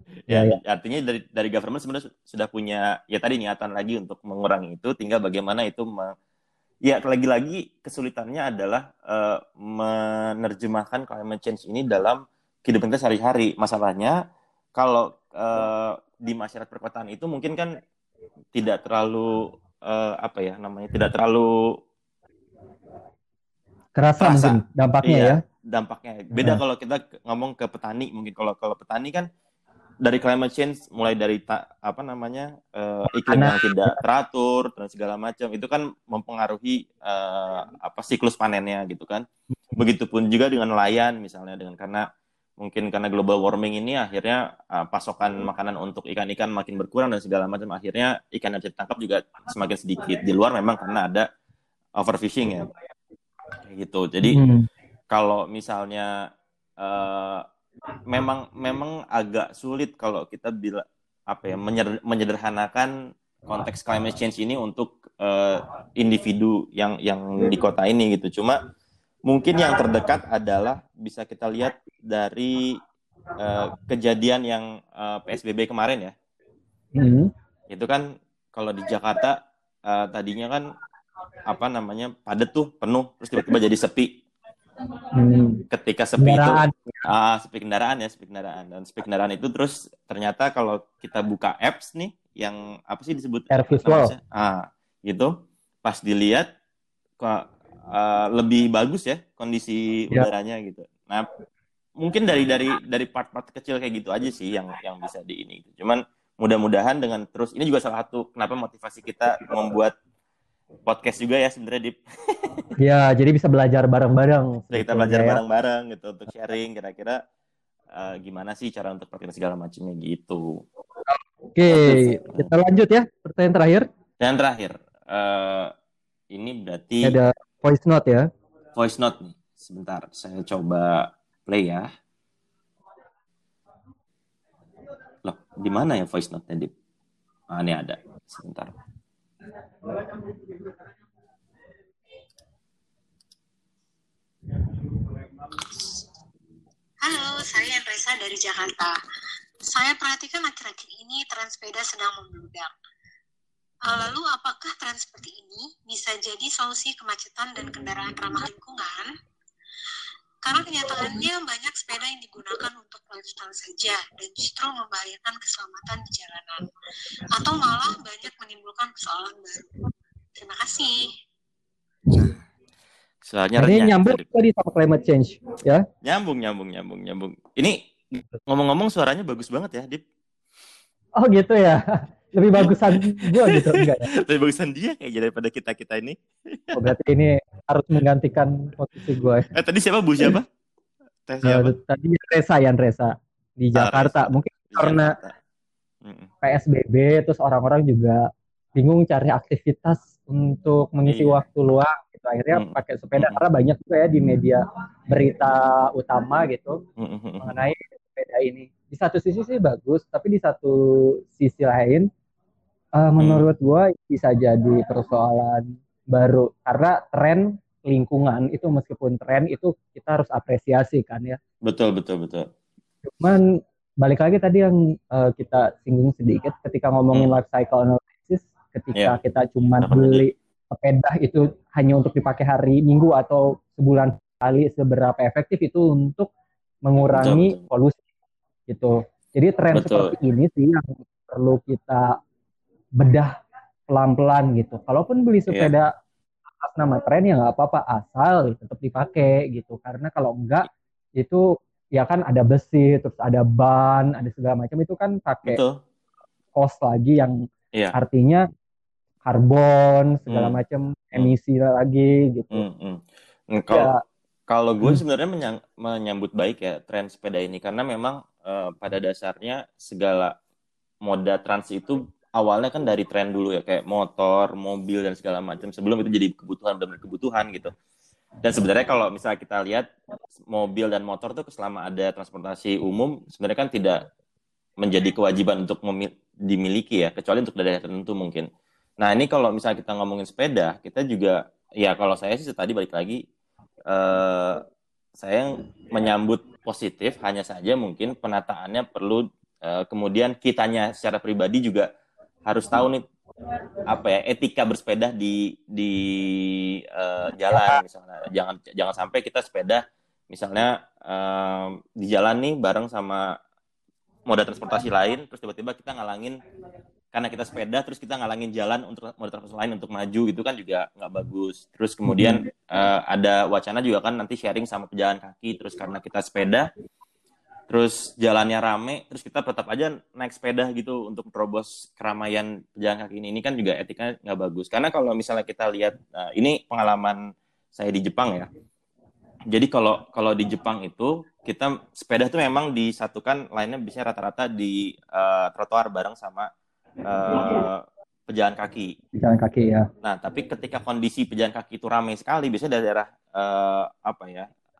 Ya, Ya, artinya dari dari government sebenarnya su- sudah punya ya tadi niatan lagi untuk mengurangi itu, tinggal bagaimana itu ya lagi-lagi kesulitannya adalah eh, menerjemahkan climate change ini dalam kehidupan kita sehari-hari. Masalahnya kalau eh, di masyarakat perkotaan itu mungkin kan tidak terlalu eh, apa ya namanya tidak terlalu kerasa Terasa. mungkin dampaknya Iya. ya. dampaknya. Beda Hmm. kalau kita ngomong ke petani, mungkin kalau kalau petani kan dari climate change mulai dari ta- apa namanya eh, iklim yang tidak teratur dan segala macam itu kan mempengaruhi eh, apa siklus panennya gitu kan. Begitupun juga dengan nelayan misalnya dengan karena mungkin karena global warming ini akhirnya eh, pasokan makanan untuk ikan-ikan makin berkurang dan segala macam akhirnya ikan yang bisa ditangkap juga semakin sedikit. Di luar memang karena ada overfishing ya. Kayak gitu. Jadi Hmm. kalau misalnya eh, memang memang agak sulit kalau kita bila apa ya menyer- menyederhanakan konteks climate change ini untuk eh, individu yang yang di kota ini gitu. Cuma mungkin yang terdekat adalah bisa kita lihat dari eh, kejadian yang eh, PSBB kemarin ya. Hmm. Itu kan kalau di Jakarta eh, tadinya kan apa namanya padat tuh penuh terus tiba-tiba jadi sepi Hmm. ketika sepi Kendaraan. itu ah sepi kendaraan ya sepi kendaraan dan sepi kendaraan itu terus ternyata kalau kita buka apps nih yang apa sih disebut Air visual. ah gitu pas dilihat ah, lebih bagus ya kondisi Ya. udaranya gitu nah mungkin dari dari dari part-part kecil kayak gitu aja sih yang yang bisa di ini cuman mudah-mudahan dengan terus ini juga salah satu kenapa motivasi kita membuat podcast juga ya sebenarnya Dip Ya, jadi bisa belajar bareng-bareng. Sudah kita belajar ya. bareng-bareng gitu untuk sharing kira-kira eh, gimana sih cara untuk praktek segala macamnya gitu. Oke, kita lanjut ya. Pertanyaan terakhir. Dan terakhir, eh, ini berarti Ada voice note ya. voice note nih. Sebentar, saya coba play ya. Loh, di mana ya voice note-nya, Dip? Ah, ini ada. Sebentar. Halo, saya Reza dari Jakarta. Saya perhatikan akhir-akhir ini tren sepeda sedang membludak. Eh, Lalu apakah tren seperti ini bisa jadi solusi kemacetan dan kendaraan ramah lingkungan? Karena kenyataannya banyak sepeda yang digunakan untuk lifestyle saja dan justru membahayakan keselamatan di jalanan. Atau malah banyak menimbulkan persoalan baru. Terima kasih. Soalnya Nah, ini nyambung tadi sama climate change ya. nyambung, nyambung, nyambung, nyambung. Ini ngomong-ngomong suaranya bagus banget ya, Dip. Oh gitu ya. Lebih bagusan gua gitu enggak ya? Lebih bagusan dia kayaknya daripada kita-kita ini. Oh, berarti ini harus menggantikan posisi gue. Eh tadi siapa Bu siapa? Teh Eh, siapa? tadi Resa Yan Resa di Ah, Jakarta. Reza. Mungkin Di karena Jakarta. PSBB terus orang-orang juga bingung cari aktivitas untuk mengisi Iya. waktu luang gitu. Akhirnya Hmm. pakai sepeda karena banyak juga ya di media berita utama gitu Mm-mm. mengenai sepeda ini. Di satu sisi sih bagus, tapi di satu sisi lain eh, menurut gua bisa jadi persoalan baru karena tren lingkungan itu meskipun tren itu kita harus apresiasi kan ya. Betul, betul, betul. Cuman balik lagi tadi yang eh, kita singgung sedikit ketika ngomongin Hmm. life cycle analysis, ketika Iya. kita cuma Apa beli sepeda itu hanya untuk dipakai hari Minggu atau sebulan kali seberapa efektif itu untuk mengurangi Betul, betul. polusi gitu. Jadi tren Betul. seperti ini sih yang perlu kita bedah pelan-pelan gitu. Kalaupun beli Iya. sepeda atas nama tren ya nggak apa-apa asal tetap dipakai gitu. Karena kalau enggak itu ya kan ada besi, terus ada ban, ada segala macam itu kan pakai Betul. cost lagi yang Iya. artinya karbon segala Hmm. macam emisi lagi gitu. Mm-mm. Mm, Kalau Ya, kalau gue Hmm. sebenarnya menyang- menyambut baik ya tren sepeda ini karena memang eh, pada dasarnya segala moda trans itu awalnya kan dari tren dulu ya kayak motor, mobil dan segala macam sebelum itu jadi kebutuhan dan kebutuhan gitu. Dan sebenarnya kalau misalnya kita lihat mobil dan motor tuh selama ada transportasi umum sebenarnya kan tidak menjadi kewajiban untuk dimiliki ya, kecuali untuk daerah tertentu mungkin. Nah ini kalau misalnya kita ngomongin sepeda, kita juga ya kalau saya sih tadi balik lagi, eh, saya menyambut positif, hanya saja mungkin penataannya perlu eh, kemudian kitanya secara pribadi juga harus tahu nih apa ya etika bersepeda di di eh, jalan misalnya. Jangan jangan sampai kita sepeda misalnya eh, di jalan nih bareng sama moda transportasi lain terus tiba-tiba kita ngalangin karena kita sepeda terus kita ngalangin jalan untuk moda transportasi lain untuk maju itu kan juga nggak bagus. Terus kemudian eh, ada wacana juga kan nanti sharing sama pejalan kaki terus karena kita sepeda terus jalannya rame terus kita tetap aja naik sepeda gitu untuk terobos keramaian pejalan kaki ini. Ini kan juga etikanya nggak bagus. Karena kalau misalnya kita lihat nah, ini pengalaman saya di Jepang ya. Jadi kalau kalau di Jepang itu kita sepeda tuh memang disatukan lainnya biasanya rata-rata di eh, trotoar bareng sama eh, pejalan kaki. Jalan kaki ya. Nah, tapi ketika kondisi pejalan kaki itu ramai sekali, biasanya dari daerah eh, apa ya,